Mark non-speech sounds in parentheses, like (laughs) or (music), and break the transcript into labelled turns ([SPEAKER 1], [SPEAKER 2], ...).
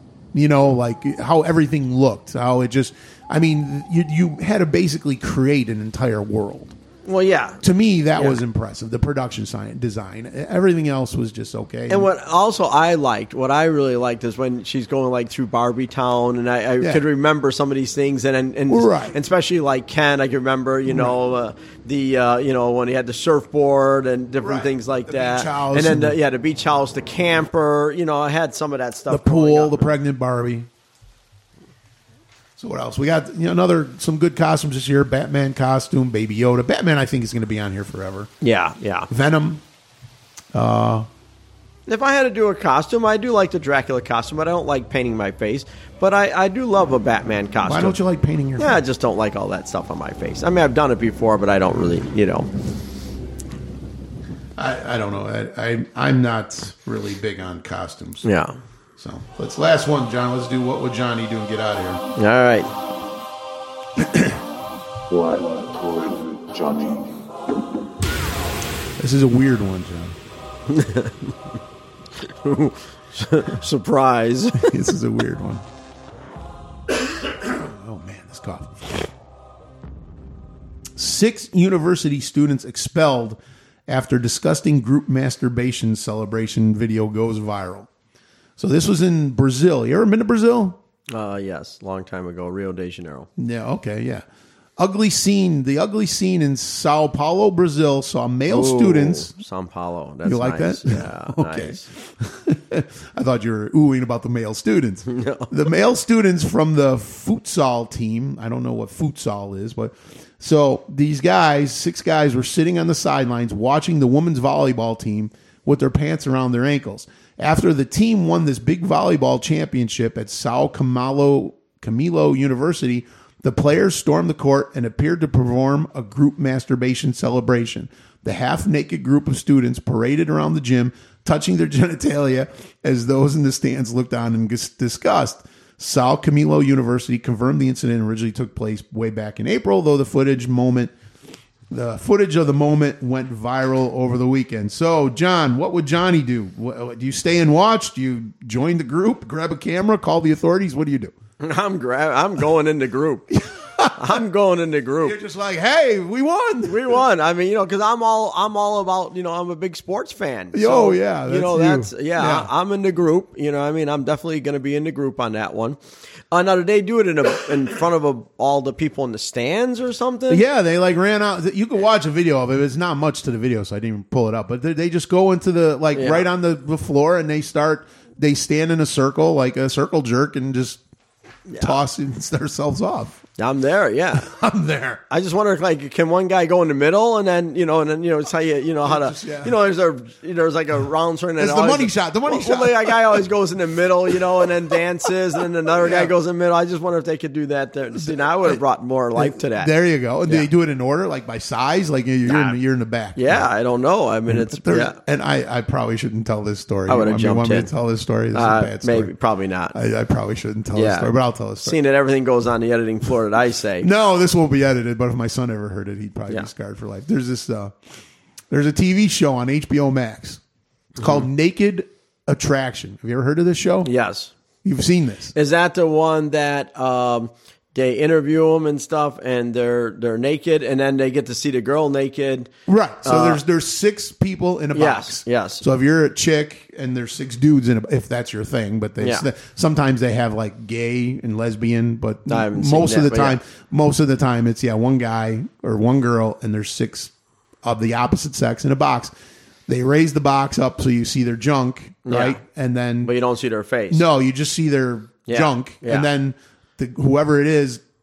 [SPEAKER 1] you know, like how everything looked, how it just. I mean, you you had to basically create an entire world.
[SPEAKER 2] well, yeah.
[SPEAKER 1] To me, that
[SPEAKER 2] Yeah.
[SPEAKER 1] was impressive. The production sign, design, everything else was just okay.
[SPEAKER 2] And what also I liked, what I really liked is when she's going like through Barbie Town, and I, I
[SPEAKER 1] Yeah.
[SPEAKER 2] could remember some of these things, and and, and
[SPEAKER 1] Right.
[SPEAKER 2] and especially like Ken, I could remember, you know, uh, the uh, you know when he had the surfboard and different
[SPEAKER 1] Right.
[SPEAKER 2] things like
[SPEAKER 1] The
[SPEAKER 2] that,
[SPEAKER 1] beach house
[SPEAKER 2] and then
[SPEAKER 1] and
[SPEAKER 2] the,
[SPEAKER 1] the-
[SPEAKER 2] yeah, the beach house, the camper, you know, I had some of that
[SPEAKER 1] the
[SPEAKER 2] stuff. growing
[SPEAKER 1] pool,
[SPEAKER 2] up.
[SPEAKER 1] the pregnant Barbie. So what else? We got you know, another some good costumes this year. Batman costume, Baby Yoda. Batman, I think is going to be on here forever.
[SPEAKER 2] yeah, yeah,
[SPEAKER 1] Venom. Uh,
[SPEAKER 2] If I had to do a costume, I do like the Dracula costume, but I don't like painting my face. But I, I do love a Batman costume.
[SPEAKER 1] Why don't you like painting your
[SPEAKER 2] Yeah, I
[SPEAKER 1] face?
[SPEAKER 2] just don't like all that stuff on my face. I mean, I've done it before, but I don't really, you know.
[SPEAKER 1] I, I don't know. I, I I'm not really big on costumes.
[SPEAKER 2] Yeah.
[SPEAKER 1] So let's last one, John. Let's do what would Johnny do and get out of here.
[SPEAKER 2] All right.
[SPEAKER 3] What would Johnny
[SPEAKER 1] This is a weird one, (laughs) John.
[SPEAKER 2] Surprise. (laughs)
[SPEAKER 1] this is a weird one. (coughs) oh man, this cough. Six university students expelled after disgusting group masturbation celebration video goes viral. So this was in Brazil. You ever been to Brazil?
[SPEAKER 2] uh, yes, long time ago, Rio de Janeiro.
[SPEAKER 1] Yeah, okay, yeah. Ugly scene. The ugly scene in Sao Paulo, Brazil saw male students.
[SPEAKER 2] Ooh, São Paulo. That's
[SPEAKER 1] You like
[SPEAKER 2] nice.
[SPEAKER 1] that?
[SPEAKER 2] Yeah,
[SPEAKER 1] (laughs) Okay.
[SPEAKER 2] nice.
[SPEAKER 1] I thought you were oohing about the male students. The male students from the futsal team. I don't know what futsal is, but so these guys, six guys, were sitting on the sidelines watching the women's volleyball team with their pants around their ankles. After the team won this big volleyball championship at Sao Camilo, Camilo University, the players stormed the court and appeared to perform a group masturbation celebration. The half naked group of students paraded around the gym, touching their (laughs) genitalia as those in the stands looked on in dis- disgust. Sal Camilo University confirmed the incident originally took place way back in April, though the footage moment the footage of the moment went viral over the weekend. So, John, what would Johnny do? Wh- Do you stay and watch? Do you join the group, grab a camera, call the authorities? What do you do?
[SPEAKER 2] I'm gra- I'm going into
[SPEAKER 1] (laughs)
[SPEAKER 2] group. I'm going into
[SPEAKER 1] You're
[SPEAKER 2] group.
[SPEAKER 1] just like, hey, we won.
[SPEAKER 2] We won. I mean, you know, because I'm all I'm all about. You know, I'm a big sports fan.
[SPEAKER 1] Oh, yeah,
[SPEAKER 2] you know
[SPEAKER 1] that's
[SPEAKER 2] that's
[SPEAKER 1] you.
[SPEAKER 2] yeah.
[SPEAKER 1] Yeah.
[SPEAKER 2] I, I'm in the group. You know, what I mean, I'm definitely going to be in the group on that one. Uh, now, did they do it in a, in front of a, all the people in the stands or something?
[SPEAKER 1] Yeah, they like ran out. You can watch a video of it. It's not much to the video, so I didn't even pull it up. But they, they just go into the like
[SPEAKER 2] Yeah.
[SPEAKER 1] right on the, the floor and they start. They stand in a circle like a circle jerk and just toss (laughs) themselves off.
[SPEAKER 2] I'm there. Yeah,
[SPEAKER 1] I'm there.
[SPEAKER 2] I just wonder, like, can one guy go in the middle and then you know, and then you know, it's how you you know how to
[SPEAKER 1] Just, yeah.
[SPEAKER 2] you know, there's a you know, there's like a round turn. and
[SPEAKER 1] It's the
[SPEAKER 2] always-
[SPEAKER 1] money shot, the money
[SPEAKER 2] well,
[SPEAKER 1] shot.
[SPEAKER 2] Well, like, a guy always goes in the middle, you know, and
[SPEAKER 1] (laughs)
[SPEAKER 2] then dances, and then another
[SPEAKER 1] Yeah.
[SPEAKER 2] guy goes in the middle. I just wonder if they could do that there. See, now I would have brought more life to that.
[SPEAKER 1] There you go. And
[SPEAKER 2] Yeah.
[SPEAKER 1] They do it in order, like by size. Like you're, you're, in, the, you're in the back.
[SPEAKER 2] yeah, I don't know. I mean, it's
[SPEAKER 1] There's-
[SPEAKER 2] yeah,
[SPEAKER 1] And I, I probably shouldn't tell this story.
[SPEAKER 2] I would've
[SPEAKER 1] You
[SPEAKER 2] jumped
[SPEAKER 1] want me- you want me
[SPEAKER 2] in.
[SPEAKER 1] to tell this story? This
[SPEAKER 2] uh,
[SPEAKER 1] is a bad story.
[SPEAKER 2] maybe probably not.
[SPEAKER 1] I, I probably shouldn't tell this
[SPEAKER 2] yeah,
[SPEAKER 1] story, but I'll tell this story.
[SPEAKER 2] Seeing that everything goes on the editing floor that I say.
[SPEAKER 1] No, this won't be edited. But if my son ever heard it, he'd probably
[SPEAKER 2] Yeah.
[SPEAKER 1] be scarred for life. There's this. Uh, there's a TV show on HBO Max. It's called Naked Attraction. Have you ever heard of this show?
[SPEAKER 2] Yes,
[SPEAKER 1] You've seen this.
[SPEAKER 2] is that the one that? um they interview them and stuff, and they're they're naked, and then they get to see the girl naked.
[SPEAKER 1] Right. So
[SPEAKER 2] Uh,
[SPEAKER 1] there's there's six people in a
[SPEAKER 2] Yes,
[SPEAKER 1] box.
[SPEAKER 2] yes.
[SPEAKER 1] So if you're a chick and there's six dudes in a if that's your thing, but they
[SPEAKER 2] Yeah.
[SPEAKER 1] sometimes they have like gay and lesbian, but
[SPEAKER 2] I haven't seen
[SPEAKER 1] most of
[SPEAKER 2] that,
[SPEAKER 1] the
[SPEAKER 2] but yeah.
[SPEAKER 1] time most of the time it's yeah, one guy or one girl and there's six of the opposite sex in a box. They raise the box up so you see their junk, right? And then
[SPEAKER 2] but you don't see their face.
[SPEAKER 1] no, you just see their
[SPEAKER 2] Yeah,
[SPEAKER 1] junk
[SPEAKER 2] yeah.
[SPEAKER 1] and then the, whoever it is